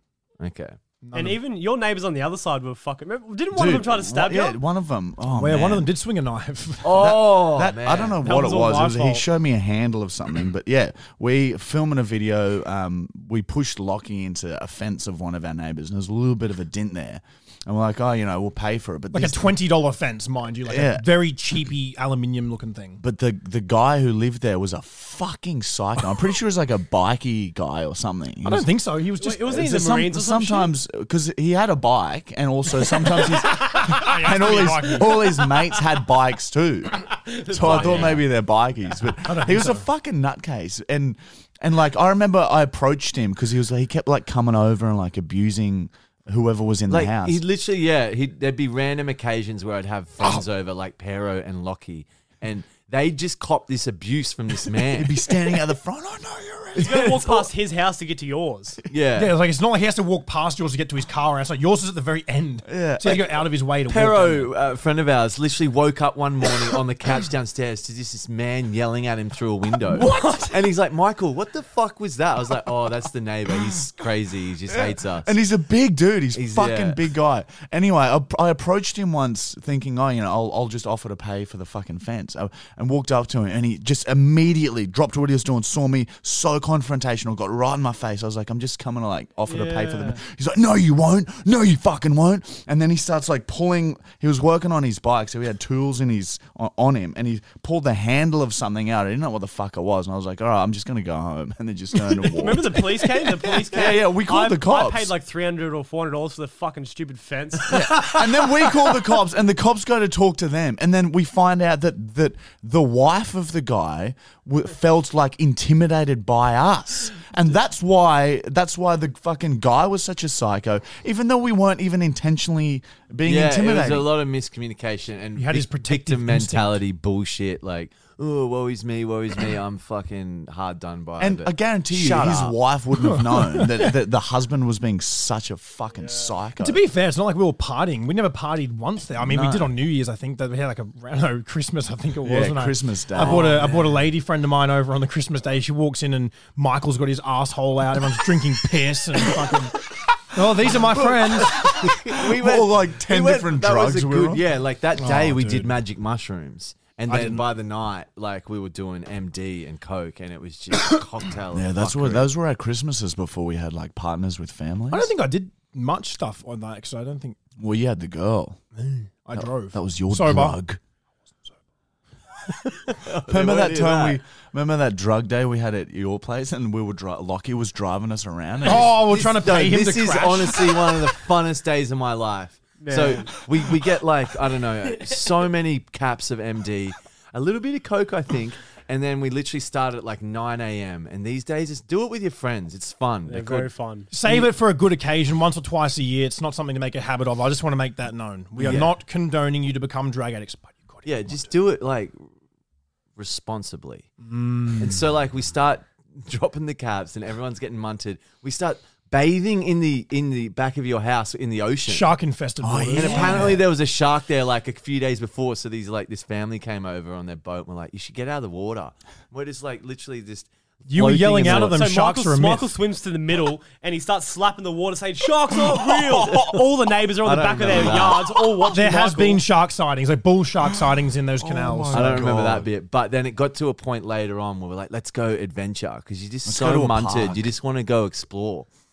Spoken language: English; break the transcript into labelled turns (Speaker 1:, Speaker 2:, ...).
Speaker 1: Okay.
Speaker 2: and even your neighbors on the other side were fucking. Remember, didn't one of them try to stab
Speaker 3: one,
Speaker 2: you?
Speaker 3: Yeah, one of them. Oh,
Speaker 4: Where one of
Speaker 3: man.
Speaker 4: them did swing a knife.
Speaker 1: Oh,
Speaker 3: That, I don't know
Speaker 2: That
Speaker 3: what
Speaker 2: was
Speaker 3: it
Speaker 2: all
Speaker 3: was.
Speaker 2: my
Speaker 3: It was- he
Speaker 2: fault.
Speaker 3: showed me a handle of something, but yeah, we filming a video. Um, we pushed Lockie into a fence of one of our neighbors, and there's a little bit of a dint there. And we're like, oh, you know, we'll pay for it, but
Speaker 4: like a
Speaker 3: this
Speaker 4: $20 fence, mind you. Like
Speaker 3: Yeah.
Speaker 4: a very cheapy aluminium looking thing.
Speaker 3: But the the guy who lived there was a fucking psycho. I'm pretty sure it was like a bikey guy or something. He
Speaker 4: I
Speaker 3: was-
Speaker 4: don't think so. He was just.
Speaker 2: Wait, it wasn't
Speaker 3: is
Speaker 2: in the
Speaker 3: it some-
Speaker 2: Marines or some shit?
Speaker 3: sometimes because he had a bike, and also sometimes he's
Speaker 4: Ah,
Speaker 3: and all his all his mates had bikes too. so I thought maybe they're bikies, but he was a fucking nutcase. And and like I remember, I approached him because he was he kept like coming over and like abusing whoever was in
Speaker 1: Like
Speaker 3: the house.
Speaker 1: he literally, yeah. He there'd be random occasions where I'd have friends
Speaker 3: Oh.
Speaker 1: over, like Pero and Lockie, and they just cop this abuse from this man.
Speaker 3: He'd be standing out the front. I know you're. in."
Speaker 2: You gotta walk past his house to get to yours.
Speaker 1: yeah.
Speaker 4: Yeah, like it's not like he has to walk past yours to get to his car. And it's like yours is at the very end. Yeah. So he had to go out of his way to walk. down there.
Speaker 1: Pero, a friend of ours, literally woke up one morning on the couch downstairs to just this man yelling at him through a window. What? And he's like, Michael, what the fuck was that? I was like, oh, that's the neighbor. He's crazy. He just hates us.
Speaker 3: And he's a big dude. He's,
Speaker 1: He's-
Speaker 3: fucking
Speaker 1: yeah.
Speaker 3: big guy. Anyway, I, I approached him once, thinking, oh, you know, I'll, I'll just offer to pay for the fucking fence, I, and walked up to him, and he just immediately dropped what he was doing, saw me, so confrontational, got right in my face. I was like, I'm just coming to like offer to pay for the. He's like, no, you won't. No, you fucking won't. And then he starts like pulling. He was working on his bike, so he had tools in his on, on him, and he pulled the handle of something out. I didn't know what the fuck it was, and I was like, all right, I'm just gonna go home, and then just turned and walked.
Speaker 2: Remember the police came? The police came.
Speaker 3: Yeah, yeah, we called
Speaker 2: I,
Speaker 3: the cops.
Speaker 2: I paid like 300 or 400 dollars for the fucking stupid fence.
Speaker 3: and then we call the cops, and the cops go to talk to them, and then we find out that that the wife of the guy w- felt like intimidated by us, and that's why that's why the fucking guy was such a psycho, even though we weren't even intentionally being
Speaker 1: yeah, it was
Speaker 3: intimidated.
Speaker 1: a lot of miscommunication and
Speaker 4: He had his
Speaker 1: vic-
Speaker 4: protective
Speaker 1: victim
Speaker 4: instinct.
Speaker 1: mentality bullshit. Like, oh, woe is me, woe is me. I'm fucking hard done by.
Speaker 3: and
Speaker 1: but
Speaker 3: I guarantee you,
Speaker 1: shut
Speaker 3: his
Speaker 1: up.
Speaker 3: wife wouldn't have known that, that the husband was being such a fucking psycho.
Speaker 4: To be fair, it's not like we were partying. We never partied once there. I mean, we did on New Year's, I think. That we had like a I don't know, Christmas, I think it was.
Speaker 3: Yeah,
Speaker 4: and I-
Speaker 3: Christmas Day.
Speaker 4: I bought a I bought a lady friend of mine over on the Christmas day. She walks in and Michael's got his asshole out. Everyone's drinking piss and fucking. Oh, these are my friends.
Speaker 1: we
Speaker 3: Well, like 10 different
Speaker 1: that was
Speaker 3: drugs
Speaker 1: a
Speaker 3: we were on.
Speaker 1: yeah, like that day we
Speaker 4: Oh, dude.
Speaker 1: did magic mushrooms, And then by the night, like we were doing MD and Coke, and it was just cocktail.
Speaker 3: Yeah,
Speaker 1: and
Speaker 3: that's what
Speaker 1: fuckery.
Speaker 3: those were our Christmases before we had like partners with families.
Speaker 4: I don't think I did much stuff on that because I don't think
Speaker 3: Well, you had the girl.
Speaker 4: I drove.
Speaker 3: That was your
Speaker 4: Sober.
Speaker 3: drug. remember
Speaker 1: weren't
Speaker 3: that
Speaker 1: even
Speaker 3: time
Speaker 1: that.
Speaker 3: we remember that drug day we had at your place, and we were dri- Lockie was driving us around. And
Speaker 4: Oh, we're trying to
Speaker 1: This- no,
Speaker 4: pay him
Speaker 1: This
Speaker 4: to
Speaker 1: is
Speaker 4: crash.
Speaker 1: honestly one of the funnest days of my life. So we, we get like I don't know so many caps of MD, a little bit of coke I think, and then we literally start at like nine a.m. And these days, just do it with your friends. It's fun.
Speaker 2: They're
Speaker 1: They're
Speaker 2: very
Speaker 1: called-
Speaker 2: fun.
Speaker 4: Save it for a good occasion, once or twice a year. It's not something to make a habit of. I just want to make that known. We are
Speaker 1: Yeah.
Speaker 4: not condoning you to become drug addicts, but you could.
Speaker 1: yeah, just do it like responsibly.
Speaker 4: Mm.
Speaker 1: And so like we start dropping the caps, and everyone's getting munted. We start bathing in the in the back of your house in the ocean.
Speaker 4: Shark infested waters.
Speaker 1: And apparently there was a shark there like a few days before. So these like this family came over on their boat and were like, "You should get out of the water." We're just like literally just.
Speaker 4: You were
Speaker 1: floating
Speaker 4: yelling
Speaker 1: in the
Speaker 4: out at
Speaker 1: water.
Speaker 4: them,
Speaker 2: So
Speaker 4: sharks
Speaker 2: Michael,
Speaker 4: are a myth.
Speaker 2: Michael swims to the middle and he starts slapping the water, saying, "Sharks aren't real." All the neighbors are on the
Speaker 1: I don't
Speaker 2: back of their
Speaker 1: remember that.
Speaker 2: yards, all watching.
Speaker 4: There has
Speaker 2: Michael.
Speaker 4: been shark sightings, like bull shark sightings in those canals.
Speaker 1: I
Speaker 3: my
Speaker 1: don't remember
Speaker 3: God.
Speaker 4: Oh,
Speaker 1: that bit, but then it got to a point later on where we're like, "Let's go adventure," because you're just
Speaker 3: go to
Speaker 1: so
Speaker 3: a
Speaker 1: munted,
Speaker 3: park.
Speaker 1: you just want to go explore,